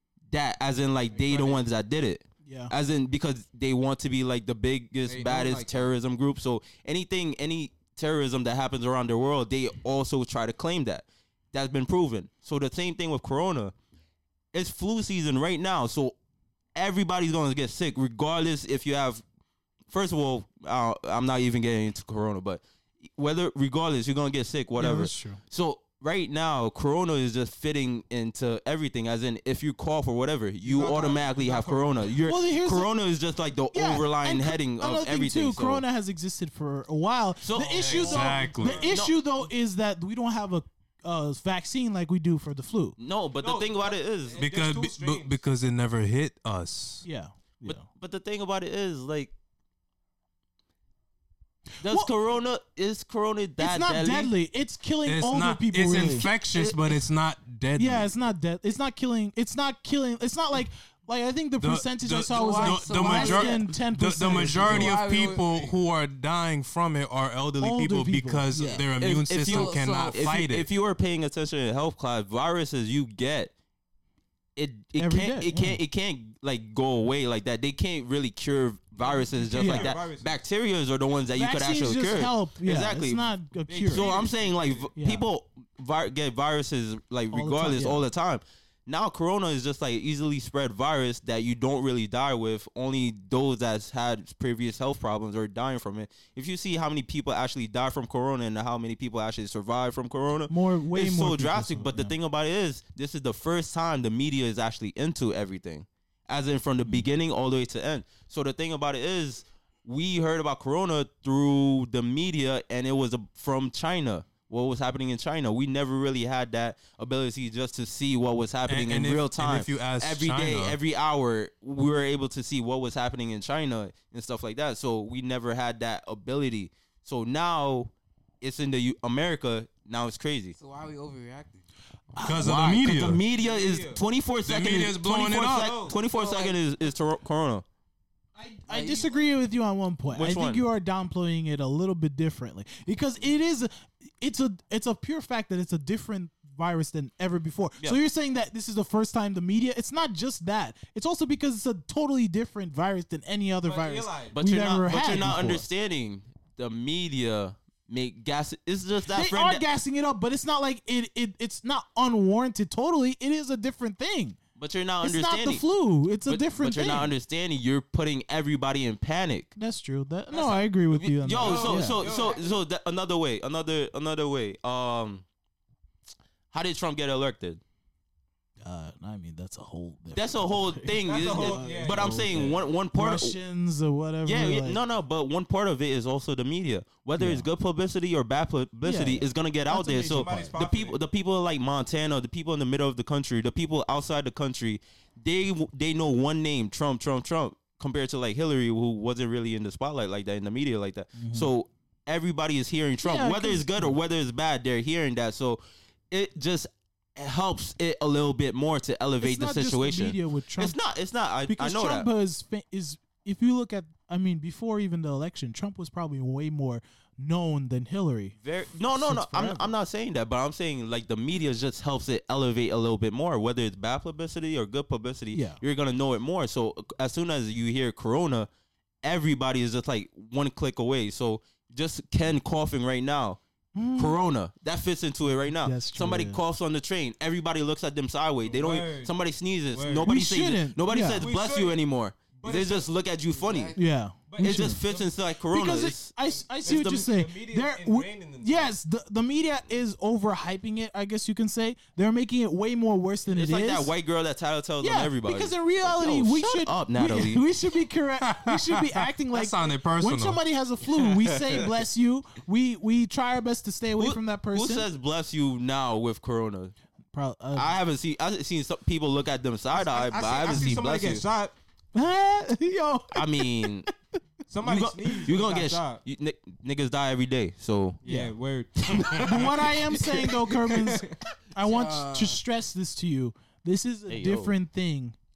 that as in like they the ones that did it. Yeah. As in because they want to be like the biggest, They don't baddest like that. terrorism group. So anything, any terrorism that happens around the world, they also try to claim that. That's been proven. So the same thing with corona. It's flu season right now, so everybody's going to get sick, regardless if you have. First of all, uh, I'm not even getting into corona, but whether regardless you're going to get sick, whatever. that's true. So right now, corona is just fitting into everything. As in, if you call for whatever, you not- automatically you're have not corona. corona. You're, Well, then here's the- corona is just like the overlying and co- heading another of thing, everything. Too, so- Corona has existed for a while. So- the issue, Exactly. though, the issue though, is that we don't have a uh, vaccine like we do for the flu. No, but the No, thing about it is, it- because two be- strains. be- because it never hit us. Yeah. but, Yeah. but the thing about it is like. Does Well- corona is corona that it's not deadly? deadly. It's killing It's older not. people. It's really. infectious, but it's not deadly. Yeah, it's not dead. It's not killing. It's not killing. It's not like like I think the, percentage I saw was the- like the so why less major- than ten the, percent. the majority Why of we would- people who are dying from it are elderly Older people, people, because yeah. their immune if you- system so- cannot if you- fight if you, it. were paying attention in health class, viruses you get it it Every can't day, it can't it can't like go away like that. They can't really cure viruses just like cure that. viruses. Bacterias are the ones that you could Vaccines actually just cure. help. Yeah, exactly. It's not a cure. so I'm saying like v- Yeah. people vi- get viruses like the time, regardless yeah. all the time. Now corona is just like easily spread virus that you don't really die with. Only those that's had previous health problems are dying from it. If you see how many people actually die from corona and how many people actually survive from corona, More- way it's so more people drastic. so, but the yeah. thing about it is, this is the first time the media is actually into everything, as in Mm. from the beginning all the way to end. So the thing about it is, we heard about Corona through the media, and it was uh, from China. What was happening in China? We never really had that ability just to see what was happening and in if- real and if time. you ask every day, China- every hour, we were able to see what was happening in China and stuff like that. So we never had that ability. So now it's in the U- America. Now it's crazy. So why are we overreacting? because of the Why? 'Cause media. The media is 24 seconds. media is blowing it 24 up. sec- 24 So, like- second is, is tor- Corona. I disagree with you on one point. Which I think one? you are downplaying it a little bit differently because it is it's a it's a pure fact that it's a different virus than ever before. So Yeah. you're saying that this is the first time the media it's not just that. It's also because it's a totally different virus than any other But virus. Eli- But we've you're ever not, but had you're not before. understanding the media make gas. It's just that They friend. are that- gassing it up, but it's not like it, it it's not unwarranted totally. It is a different thing. but you're not It's not understanding. the flu. It's a but, different But you're thing. not understanding. You're putting everybody in panic. That's true. That, no, I agree with you. Yo, on that. so Yeah. so so so that, another way, another another way. Um, how did Trump get elected? Uh, I mean, that's a whole. That's a whole thing. That's a It- whole- it- yeah, but I'm yeah. saying one one part. Russians or whatever. Yeah, yeah, like- no, no, but one part of it is also the media. Whether it's good publicity or bad publicity, Yeah, yeah. is gonna get out That's a there. major So part. the people, the people like Montana, the people in the middle of the country, the people outside the country, they they know one name: Trump, Trump, Trump. Compared to like Hillary, who wasn't really in the spotlight like that in the media like that. So everybody is hearing Trump, Mm-hmm. Yeah, whether it's good or whether it's bad, they're hearing that. So it just helps it a little bit more to elevate It's the not just situation. media with Trump. It's not. It's not. I, because I know Trump that. is fa- is if you look at, I mean, before even the election, Trump was probably way more known than Hillary. Very, no, no, no. Since I'm, forever. I'm not saying that, but I'm saying like the media just helps it elevate a little bit more. Whether it's bad publicity or good publicity, Yeah. you're gonna know it more. So as soon as you hear Corona, everybody is just like one click away. So just Ken coughing right now, Corona that fits into it right now. Hmm. That's true, somebody yeah. coughs on the train, everybody looks at them sideways. They don't. e-, Word. Somebody sneezes, Word. nobody We says shouldn't, nobody yeah. says We bless you shouldn't, anymore. but They it's- just look at you funny. Exactly. Yeah. But we It it's should. just fits inside Corona. because It's- it, I, s- I see it's what the- you're saying. the media's There, w- ingraining themselves. yes, the, the media is overhyping it. I guess you can say they're making it way more worse than it's it like is. that white girl that Tyler tells yeah, on everybody. because in reality, Yo, we shut should up, we- Natalie. We, should be correct. We should be acting like sounded personal. When somebody has a flu, we say "bless you." We we try our best to stay away from that person. Who says bless you now with Corona? Pro- uh, I haven't seen. I have seen some people look at them side eye, but I, I, see, haven't I see seen somebody bless you. get shot. Yo, I mean, Somebody you go- sneeze. You it's gonna not get sh- shot. you, ni- niggas die every day. So Yeah, word. But what I am saying though, Kermans, I want to stress this to you. This is a Hey, yo. different thing.